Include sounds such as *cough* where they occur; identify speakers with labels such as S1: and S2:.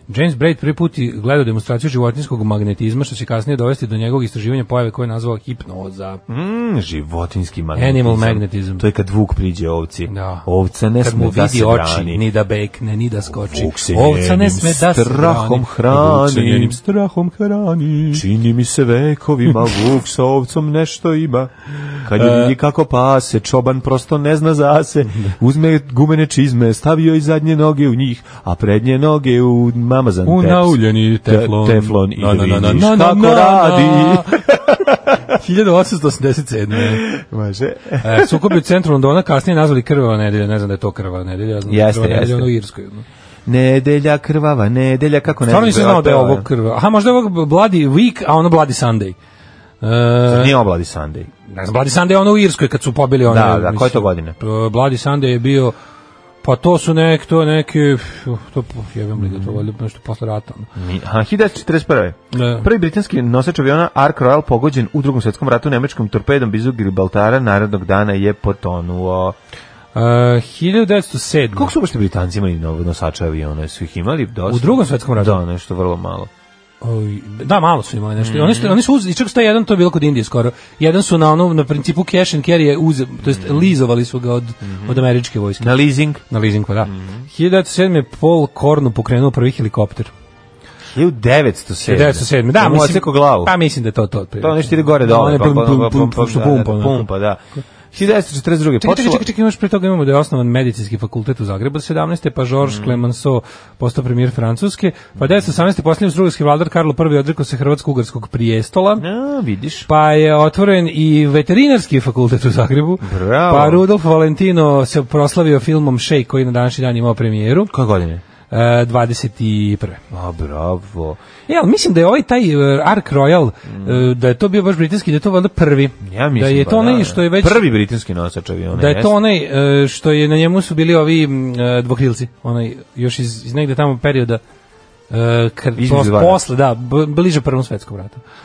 S1: James Braid prvi put je gledao demonstraciju životinskog magnetizma, što će kasnije dovesti do njegovog istraživanja pojave koje je nazvao hipnoza.
S2: Mm, životinski magnetizam.
S1: Animal magnetizam.
S2: To je kad vuk priđe ovci.
S1: Da.
S2: Ovca ne
S1: Kad
S2: sme
S1: mu
S2: da
S1: vidi
S2: se
S1: oči,
S2: brani.
S1: ni da bekne, ni da skoči.
S2: Vuk se
S1: Ovca
S2: njenim
S1: Znači, ne sme da se
S2: strahom
S1: brani.
S2: hrani.
S1: Vuk se njenim strahom hrani.
S2: Čini mi se vekovima vuk sa ovcom nešto ima. Kad
S1: E.
S2: je vidi kako pase, čoban prosto ne zna za se. Uzme gumene čizme, stavio i zadnje noge u njih, a prednje noge u mamazan
S1: U
S2: teps.
S1: nauljeni teflon.
S2: Te- teflon i
S1: Na, na, na,
S2: da
S1: na,
S2: vidiš
S1: na, na,
S2: kako
S1: na, na. *laughs*
S2: radi. *laughs*
S1: 1887.
S2: Može.
S1: E, sukobi u centru Londona kasnije nazvali krvava nedelja, ne znam da je to krvava nedelja, ja znam da je
S2: Jeste,
S1: krvava nedelja
S2: jeste.
S1: ono u Irskoj. ono.
S2: Nedelja krvava, nedelja kako ne
S1: Stvarno
S2: znam,
S1: nisam znao da je
S2: pevao.
S1: ovo krvava. Aha, možda je ovo Bloody Week, a ono Bloody Sunday. E,
S2: Nije obladi Sunday.
S1: ne znam, Bloody Sunday je ono u Irskoj kad su pobili one.
S2: Da, da,
S1: mislim,
S2: koje to godine?
S1: e, Bloody Sunday je bio Pa to su nek, to neke, uf, to puf, jebem li ga, to valjda nešto posle rata. ono.
S2: Mi- Aha, 1941.
S1: Da.
S2: Prvi britanski nosač aviona Ark Royal pogođen u drugom svetskom ratu nemačkom torpedom blizu Gibraltara narodnog dana je potonuo.
S1: E, 1907.
S2: E, Koliko su uopšte Britanci imali novo- nosača aviona? Su ih imali dosta?
S1: U Drugom svetskom ratu?
S2: Da, nešto vrlo malo.
S1: Oj, Da, malo su imali nešto. Oni
S2: Mhm.
S1: su, oni su uzeli, čak što je jedan, to je bilo kod Indije skoro, jedan su na onom, na principu cash and carry je uze, to jest
S2: Mhm.
S1: lizovali su ga od, od američke vojske.
S2: Na leasing?
S1: Na leasingu, da.
S2: Mhm.
S1: 1907. je Paul Kornu pokrenuo prvi helikopter.
S2: 1907.
S1: 1907. Da,
S2: Mu
S1: mislim,
S2: odsekao glavu.
S1: pa mislim da je to to. otprilike.
S2: To nešto ide gore dole.
S1: Ono je
S2: pa-
S1: pum,
S2: pa-
S1: pum,
S2: pa-
S1: pum,
S2: pa-
S1: što
S2: da,
S1: pumpa,
S2: da,
S1: ono.
S2: Pumpa, da. 1942.
S1: Čekaj, čekaj,
S2: počelo-
S1: čekaj, čekaj, imaš pre toga imamo da je osnovan medicinski fakultet u Zagrebu 17. pa
S2: Mm.
S1: Georges Clemenceau postao premijer Francuske, pa 1918. posljednji strugarski vladar Karlo I odrekao se Hrvatsko-Ugarskog prijestola.
S2: A, vidiš.
S1: Pa je otvoren i veterinarski fakultet u Zagrebu.
S2: Bravo.
S1: Pa Rudolf Valentino se proslavio filmom Shake koji je na današnji dan imao premijeru.
S2: Koje godine?
S1: E, 21.
S2: A, bravo.
S1: E, ali mislim da je ovaj taj e, Ark Royal, e, da je to bio baš britanski, da je to valjda prvi.
S2: Mm. Ja mislim,
S1: da je
S2: pa
S1: to onaj
S2: da,
S1: što je već...
S2: Prvi britanski nosač aviona.
S1: Da je to
S2: jeste.
S1: onaj e, što je na njemu su bili ovi m, e, dvokrilci, onaj još iz, iz negde tamo perioda e, kad,
S2: Između
S1: pos-
S2: dva rata.
S1: posle, da, b- bliže prvom svetskom ratu.